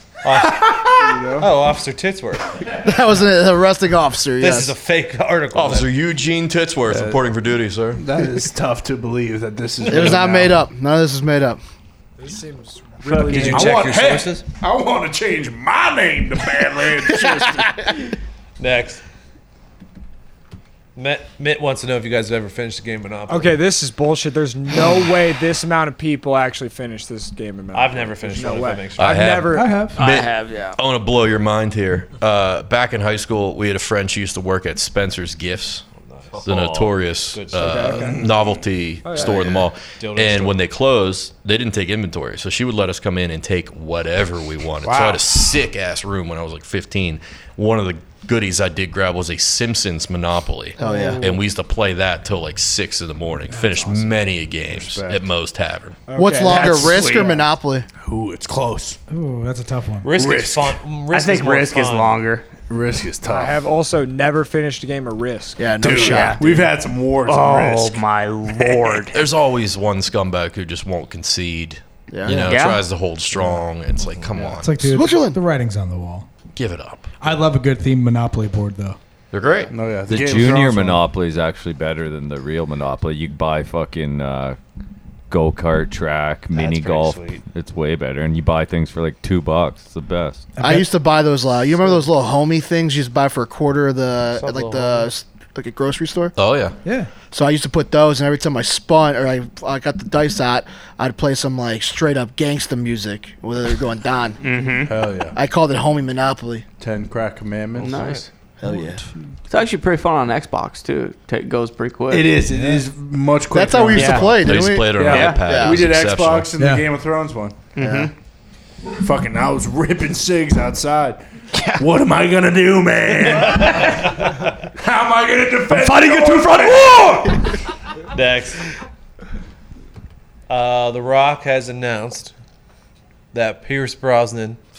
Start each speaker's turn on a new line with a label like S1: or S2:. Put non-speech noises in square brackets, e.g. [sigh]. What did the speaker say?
S1: Oh, Officer Titsworth.
S2: [laughs] That was an arresting officer.
S1: This
S2: yes.
S1: is a fake article.
S3: Officer Eugene Titsworth reporting for duty, sir.
S4: That is tough to believe that this is.
S2: It was not made up. None of this is made up.
S5: This seems
S4: Really?
S1: Did you
S4: I
S1: check
S4: want-
S1: your
S4: hey,
S1: sources?
S4: I want to change my name to Badlands
S6: [laughs]
S4: Tristan.
S1: Next. Mitt, Mitt wants to know if you guys have ever finished the game Monopoly.
S5: Okay, this is bullshit. There's no way this amount of people actually finished this game. Of Monopoly.
S1: I've never finished
S5: There's
S1: one,
S5: no
S1: if that
S5: way.
S1: makes
S5: I've
S3: have.
S5: never.
S3: Mitt, I want to blow your mind here. Uh, back in high school, we had a friend who used to work at Spencer's Gifts. It's a
S1: Aw,
S3: notorious
S1: Oh, good stuff.
S3: uh,
S1: Okay, okay.
S3: novelty
S1: Oh, yeah.
S3: store in the mall.
S1: Dildo
S3: and
S1: store.
S3: when they closed, they didn't take inventory. So she would let us come in and take whatever we wanted. So I
S1: Wow.
S3: had a sick ass room when I was like 15. One of the goodies I did grab was a Simpsons Monopoly.
S2: Oh, yeah.
S3: And we used to play that till like 6 in the morning. Finished many a games at Moe's Tavern.
S2: What's longer, Risk or
S3: sweet.
S2: Monopoly?
S4: Ooh, it's close.
S6: Ooh, that's a tough one.
S1: Risk, is
S5: Risk.
S1: fun. Mm, Risk
S5: I think
S1: is more
S5: Risk is
S1: fun.
S5: longer.
S4: Risk is
S5: I have also never finished a game of Risk.
S2: Yeah,
S3: no Dude, shot. yeah,
S4: We've had some wars.
S5: Oh,
S3: [laughs]
S7: my lord!
S3: There's always one scumbag who just won't concede.
S2: Yeah.
S3: You know,
S6: Yeah.
S3: tries to hold strong. and It's like, come on,
S6: It's like, dude, the writing's on the wall.
S3: give it up.
S6: I love a good themed Monopoly board though.
S3: They're great.
S4: No, yeah,
S8: The junior Monopoly is actually better than the real Monopoly. You buy fucking uh, go kart track, mini golf. It's way better, and you buy things for like two bucks. It's the best.
S2: I used to buy those. Uh, you remember those little homey things you used to buy for a quarter of the
S3: Some
S2: at, like
S3: little
S2: the s- like a grocery store?
S3: Oh yeah.
S6: Yeah.
S2: So I used to put those, and every time I spun or I, I got the dice out, I'd play some like straight up gangsta music, whether they're going Don.
S7: Mhm.
S4: Hell yeah.
S2: I called it Homie Monopoly.
S4: Ten crack commandments.
S7: Nice.
S2: Hell yeah.
S7: It's actually pretty fun on Xbox too. It goes pretty quick.
S4: It is. It is much quicker.
S2: That's how we used to play, didn't we?
S4: We did Xbox and
S2: Yeah.
S4: the Game of Thrones one.
S2: Yeah.
S4: Fucking, I was ripping cigs outside. What am I gonna do, man? How am I gonna defend? I'm fighting a two-front war.
S1: [laughs] Next. Uh, the Rock has announced that Pierce Brosnan